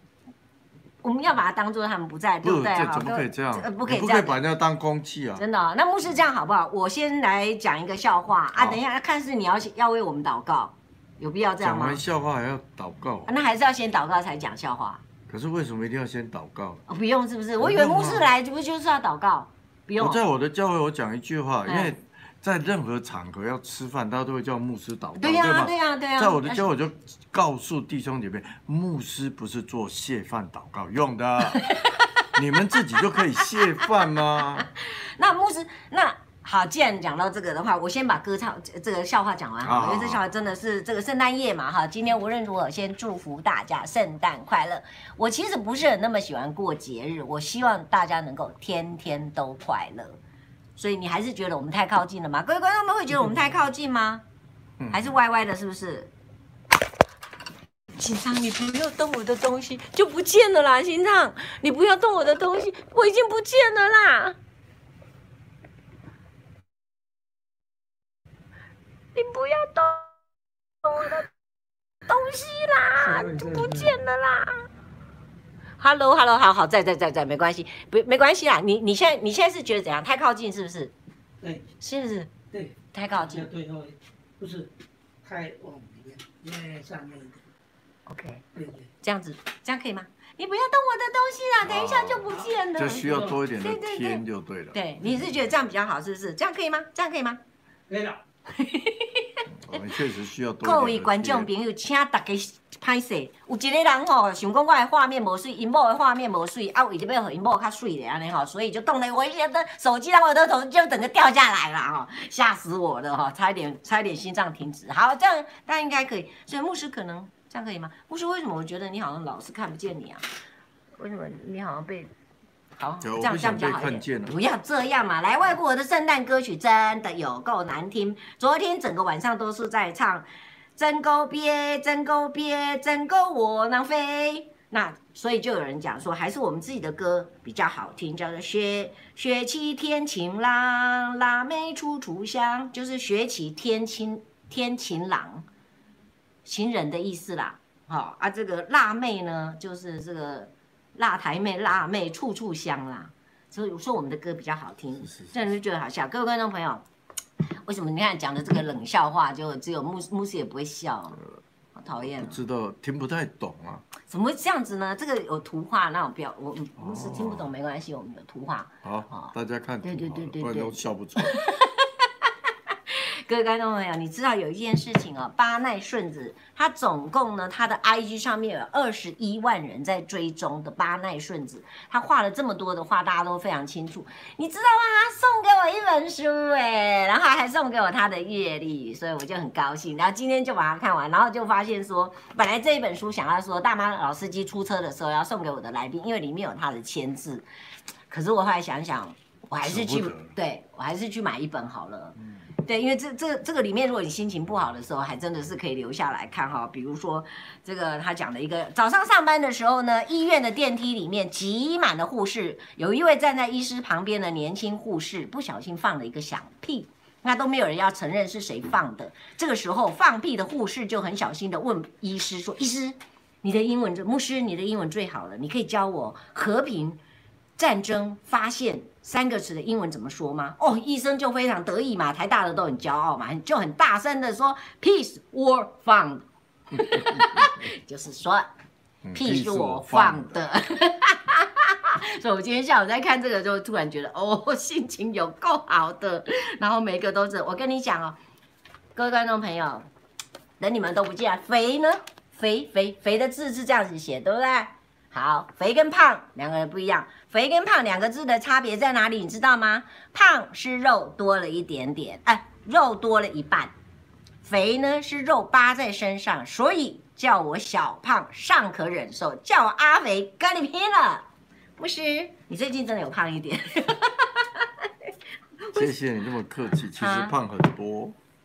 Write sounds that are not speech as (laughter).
我们要把它当做他们不在，对不，哎对？这好怎么可以这样呃？不可你以不这可以样。把人家当空气啊！真的哦、那牧师这样好不好？我先来讲一个笑话啊，好等一下看是你要要为我们祷告，有必要这样讲吗？完笑话还要祷告啊，那还是要先祷告才讲笑话、可是为什么一定要先祷告？哦不用是不是？不用啊我以为牧师来不就是要祷告？不用我哦、在我的教会，我讲一句话，因哎为在任何场合要吃饭，大家都会叫牧师祷告，对吧？呀、对呀、对啊呀、在我的教我就告诉弟兄姐妹，牧师不是做谢饭祷告 (laughs) 用的，你们自己就可以谢饭吗？那牧师，那好，既然讲到这个的话，我先把歌唱这这个笑话讲完好了，好因为这笑话真的是这个圣诞夜嘛哈。今天无论如何先祝福大家圣诞快乐。我其实不是很那么喜欢过节日，我希望大家能够天天都快乐。所以你还是觉得我们太靠近了吗？各位观众们会觉得我们太靠近吗？嗯还是歪歪的，是不是？心脏，你不要动我的东西，就不见了啦！心脏，你不要动我的东西，我已经不见了啦！你不要动我的东西啦，就不见了啦！Hello Hello，好好在在在在，没关系，不没关系啦。你你现在你现在是觉得怎样？太靠近是不是？对是不是对，太靠要近对后不是太往里面，因为上面一点， ？OK，对对，这样子这样可以吗？你不要动我的东西啦，等一下就不见了。哦这需要多一点的对对对天就对了。对，你是觉得这样比较好，是不是？这样可以吗？这样可以吗？可以了，我们确实需要多一点的各位观众天朋友，请大家拍摄。有一个人吼、想讲我的画面无水，因某的画面无水，啊，为着要让因某较水的安尼吼，所以就动了我一下的手机，让我的头就整个掉下来了哈、 (laughs) 吓死我了哈、差一点差一点心脏停止。好，这样大家应该可以。所以牧师可能这样可以吗？牧师为什么我觉得你好像老是看不见你啊？为什么你好像被？好，对我这样不这样想比较被好一看点见。了不要这样嘛！来，外国的圣诞歌曲真的有够难听。昨天整个晚上都是在唱“真够憋，真够憋，真够我能飞”。那所以就有人讲说，还是我们自己的歌比较好听，叫做学学期天晴朗，腊梅处处香，就是学期天晴天晴朗，情人的意思啦。好、啊，这个辣妹呢，就是这个辣台妹、辣妹处处香啦。所以我说我们的歌比较好听是是，是这样就觉得好笑。各位观众朋友，为什么你看讲的这个冷笑话，就只有牧牧师也不会笑、啊？好讨厌、啊不！知道听不太懂啊，怎么会这样子呢？这个有图画，那我不要，我哦牧师听不懂没关系，我们有图画。好好，大家看图哦对对好了对对不然对都笑 (laughs) 不出来。各位观众朋友，你知道有一件事情哦，巴奈顺子，他总共呢，他的 IG 上面有二十一万人在追踪的巴奈顺子，他画了这么多的画，大家都非常清楚。你知道吗？他送给我一本书，哎，然后还送给我他的阅历，所以我就很高兴。然后今天就把它看完，然后就发现说，本来这一本书想要说大妈老司机出车的时候要送给我的来宾，因为里面有他的签字，可是我后来想想，我还是去舍不得，嗯对我还是去买一本好了。对，因为这这这个里面，如果你心情不好的时候，还真的是可以留下来看哈。比如说，这个他讲的一个早上上班的时候呢，医院的电梯里面挤满了护士，有一位站在医师旁边的年轻护士不小心放了一个响屁。那都没有人要承认是谁放的。这个时候，放屁的护士就很小心的问医师说：“医师，你的英文最牧师，你的英文最好了，你可以教我和平、战争、发现三个词的英文怎么说吗？哦，医生就非常得意嘛，台大的都很骄傲嘛，就很大声的说 peace war found，就是 (laughs) 说嗯屁是我放，的。 (laughs) 所以，我今天下午在看这个，就突然觉得，哦， (laughs) 心情有够好的。然后每一个都是，我跟你讲哦，各位观众朋友，等你们都不见了，肥呢，肥肥肥的字是这样子写，对不对？好，肥跟胖两个人不一样，肥跟胖两个字的差别在哪里？你知道吗？胖是肉多了一点点，哎，肉多了一半，肥呢是肉扒在身上，所以叫我小胖尚可忍受，叫我阿肥跟你拼了。牧师，你最近真的有胖一点， (laughs) 谢谢你这么客气。其实啊胖很多，